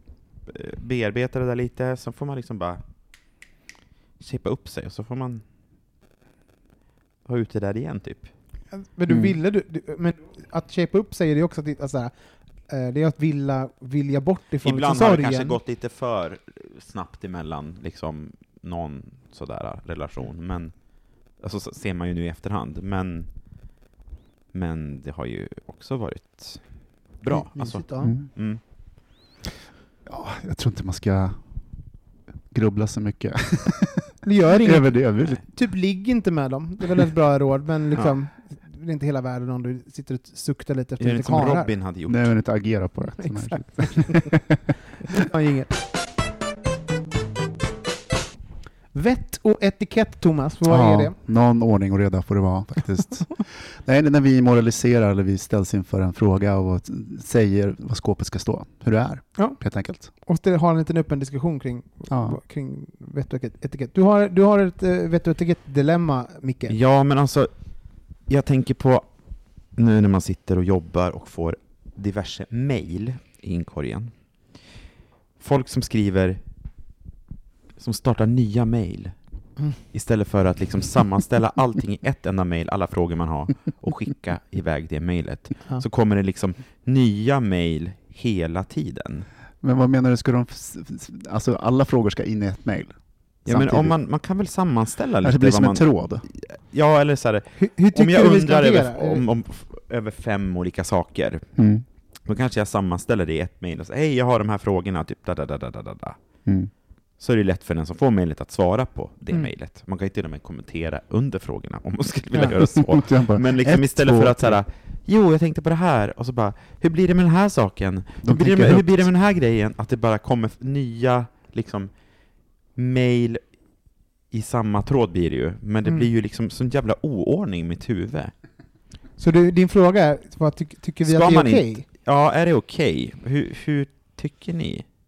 eh, bearbeta det där lite, sen får man liksom bara chippa upp sig och så får man ha ut det där igen typ. Men du Mm. ville, du, du, men att shapea upp sig är det också att, alltså, här, eh, det är att vilja, vilja bort ifrån Ibland liksom har det sorgen. kanske gått lite för snabbt emellan liksom någon sådär relation, men alltså så ser man ju nu i efterhand, men men det har ju också varit bra. My- Alltså, mysigt, ja. Mm. mm. Ja, jag tror inte man ska grubbla så mycket Det gör inget. över det. Nej. Typ ligg inte med dem. Det är väl ett bra råd, men liksom, det är inte hela världen om du sitter och suktar lite Är efter det lite inte som karlar. liksom Robin hade gjort? Nej, men inte agera på det. Exakt. Ja, inget. Vett och etikett, Thomas. Vad är det? Någon ordning och reda får det vara faktiskt. Nej, det är när vi moraliserar eller vi ställs inför en fråga och säger vad skåpet ska stå, hur det är, Ja. helt enkelt. Och det har en liten öppen diskussion kring, Ja. kring vett och etikett. Du har, du har ett eh, vett och etikett-dilemma, Micke. Ja, men alltså, jag tänker på nu när man sitter och jobbar och får diverse mejl i inkorgen. Folk som skriver, som startar nya mejl Mm. istället för att liksom sammanställa allting i ett enda mejl, alla frågor man har, och skicka iväg det mejlet. Ja. Så kommer det liksom nya mejl hela tiden. Men vad menar du, ska de f- f- alltså alla frågor ska in i ett mejl? Ja, men om Samtidigt. man, man kan väl sammanställa Alltså, lite? det blir vad som en man, tråd. ja, eller så här, Hur, hur tycker om jag du vi ska undrar agera? över, om, om, f- över fem olika saker, Mm. Då kanske jag sammanställer det i ett mejl och säger hej, jag har de här frågorna, typ da, da, da, da, da, da, da. Mm. Så är det lätt för den som får mejlet att svara på det Mm. mejlet. Man kan ju till och med kommentera under frågorna om man skulle vilja Ja. göra så. Jag bara, Men liksom ett, istället för två, att säga jo, jag tänkte på det här, och så bara, hur blir det med den här saken? Hur De blir, det tänker med, hur högt. blir det med den här grejen? Att det bara kommer f- nya liksom, mejl i samma tråd blir det ju, men det Mm. blir ju liksom sån jävla oordning i mitt huvud. Så du, din fråga är, vad tyck- tycker vi Ska att det är man okej? Ja, är det okej? Hur, hur tycker ni?